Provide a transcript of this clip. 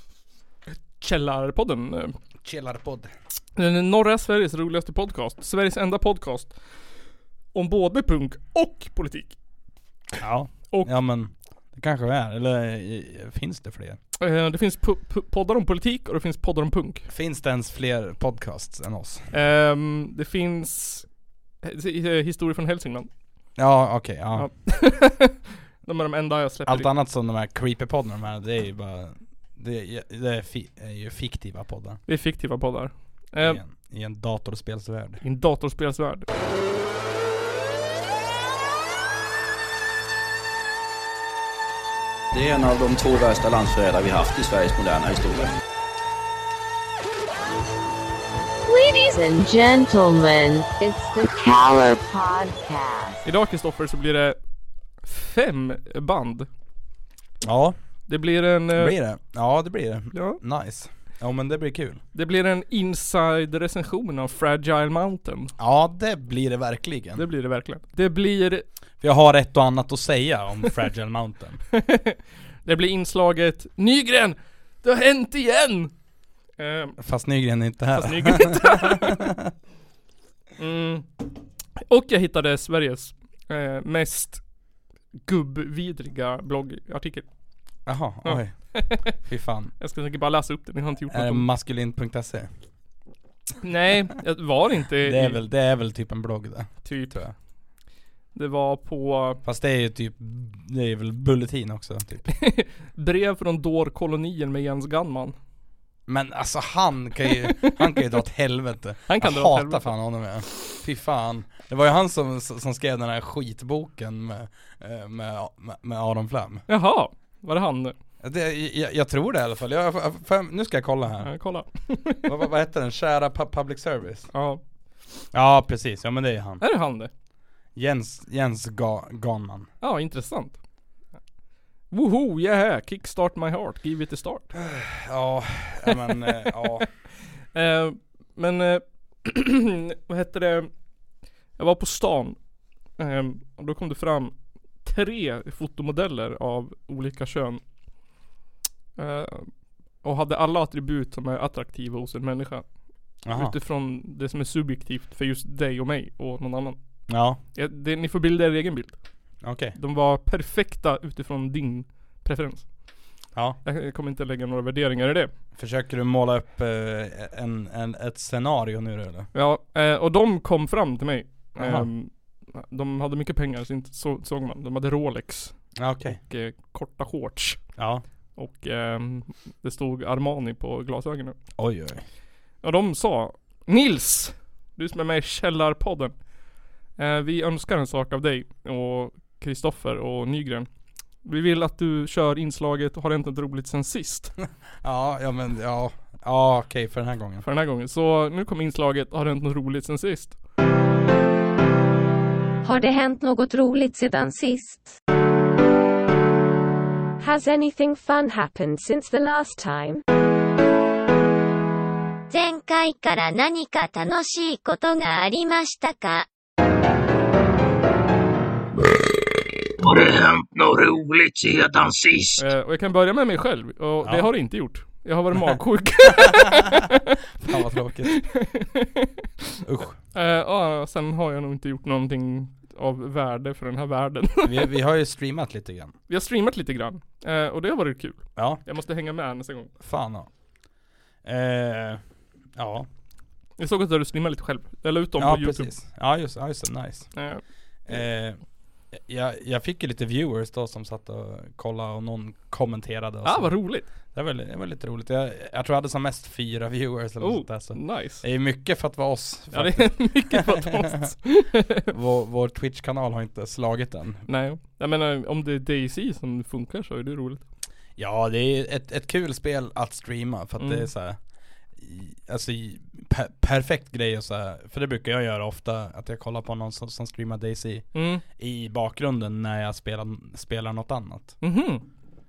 Källarpodden. eh, Källarpodd. Den norra Sveriges roligaste podcast. Sveriges enda podcast om både punk och politik. Ja. Och- ja men det kanske vi är. Eller eh, finns det fler? Eh, Det finns pu- pu- poddar om politik och det finns poddar om punk. Finns det ens fler podcasts än oss? Ehm, Det finns eh, historier från Hälsingland. Ja okej, ja. Ja. De är de enda jag släpper. Allt in. annat som de här creepypoddarna de här, det är ju bara Det, är- det är, fi, är ju fiktiva poddar Det är fiktiva poddar. i, Eh, en, I en datorspelsvärld I en datorspelsvärld. Det är en av de två värsta landsförrädare vi haft i Sveriges moderna historia. Ladies and gentlemen, it's the Caller Podcast. Idag Kristoffer så blir det fem band. Ja, Det blir en... eh, det blir det. Ja det blir det. Ja, Nice. Ja men det blir kul. det blir en inside-recension av Fragile Mountain. Ja det blir det verkligen. Det blir det verkligen. Det blir... För jag har ett och annat att säga om Fragile Mountain. det blir inslaget Nygren! Det har hänt igen! Eh, Fast Nygren är inte här. fast Nygren är inte här. mm. Och jag hittade Sveriges eh, mest gubbvidriga bloggartikel. Jaha, Ja. oj. Fy fan. Jag ska säkert bara läsa upp den, jag har inte gjort Är det något. om- maskulin.se? Nej, jag var inte Det är, i- väl, det är väl typ en blogg det. typ. tror jag. Det var på Fast det är ju typ, det är väl bulletin också typ. Brev från dårkolonien med Jens Gunman. Men alltså han kan ju, han kan ju dra åt helvete. Han kan jag dra åt hatar helvete. fan honom jag. Fy fan. Det var ju han som, som skrev den här skitboken med, eh, med, med, med Aron Flam. Jaha, var det han? Det, jag, jag tror det i alla fall. Jag, jag- för, nu ska jag kolla här. Ja, kolla. vad, vad, vad heter den? Kära pu- public service? Ja, Ja precis, ja men det är han. är det han det? Jens, Jens Ga, Ganman. Ja, intressant. Woho, yeah, kickstart my heart, give it a start. Ja, ja, men eh, ja. Eh, men, eh, vad hette det? Jag var på stan. Eh, och då kom det fram tre fotomodeller av olika kön. Eh, och hade alla attribut som är attraktiva hos en människa. Jaha. Utifrån det som är subjektivt för just dig och mig och någon annan. Ja, Ja, det, ni får bilda er egen bild. okej. De var perfekta utifrån din preferens. Ja. Jag kommer inte lägga några värderingar i det. Försöker du måla upp eh, en, en, ett scenario nu då, eller? Ja, eh, och de kom fram till mig. Jaha. Ehm, de hade mycket pengar så inte så, såg man. De hade Rolex Ja okej. och eh, korta shorts. Ja. Och ehm, det stod Armani på glasögonen. Oj oj. Och de sa Nils! Du som är med i Källarpodden. Eh, vi önskar en sak av dig och Kristoffer och Nygren. Vi vill att du kör inslaget Har hänt något roligt sen sist? Ja, ja men ja. Ja okej för den här gången. för den här gången. Så nu kommer inslaget Har det hänt något roligt sen sist? Har det hänt något roligt sedan sist? Has anything fun happened since the last time? 前回から何か楽しいことがありましたか Har det hänt något roligt sedan sist? Eh, och jag kan börja med mig själv och det Ja. har det inte gjort. Jag har varit magsjuk. Fan vad tråkigt. Usch. eh, ja, sen har jag nog inte gjort någonting av värde för den här världen. Vi, vi har ju streamat lite grann. Vi har streamat lite grann eh, och det har varit kul. Ja, Jag måste hänga med nästa gång. fan ja. Eh, ja, Jag såg att du streamade lite själv. Jag la ut dem ja på Youtube. precis. Ja just, ja, just det, nice. Eh, Eh, jag, jag fick ju lite viewers då som satt och kollade och någon kommenterade och ah, så. vad roligt. Det var, li- det var lite roligt. Jag, jag tror jag hade som mest fyra viewers eller något sånt Oh, där, så. nice. Det är mycket för att vara oss. Ja, det faktiskt. är mycket för att oss. vår, vår Twitch-kanal har inte slagit den. Nej, jag menar om det är DayZ som funkar så är det roligt. Ja, det är ett, ett kul spel att streama för att Mm. det är så här. i- Alltså i- per, perfekt grej och så här, för det brukar jag göra ofta, att jag kollar på någon som, som streamar DayZ Mm. Mm. i bakgrunden när jag spelar, spelar något annat. Mhm.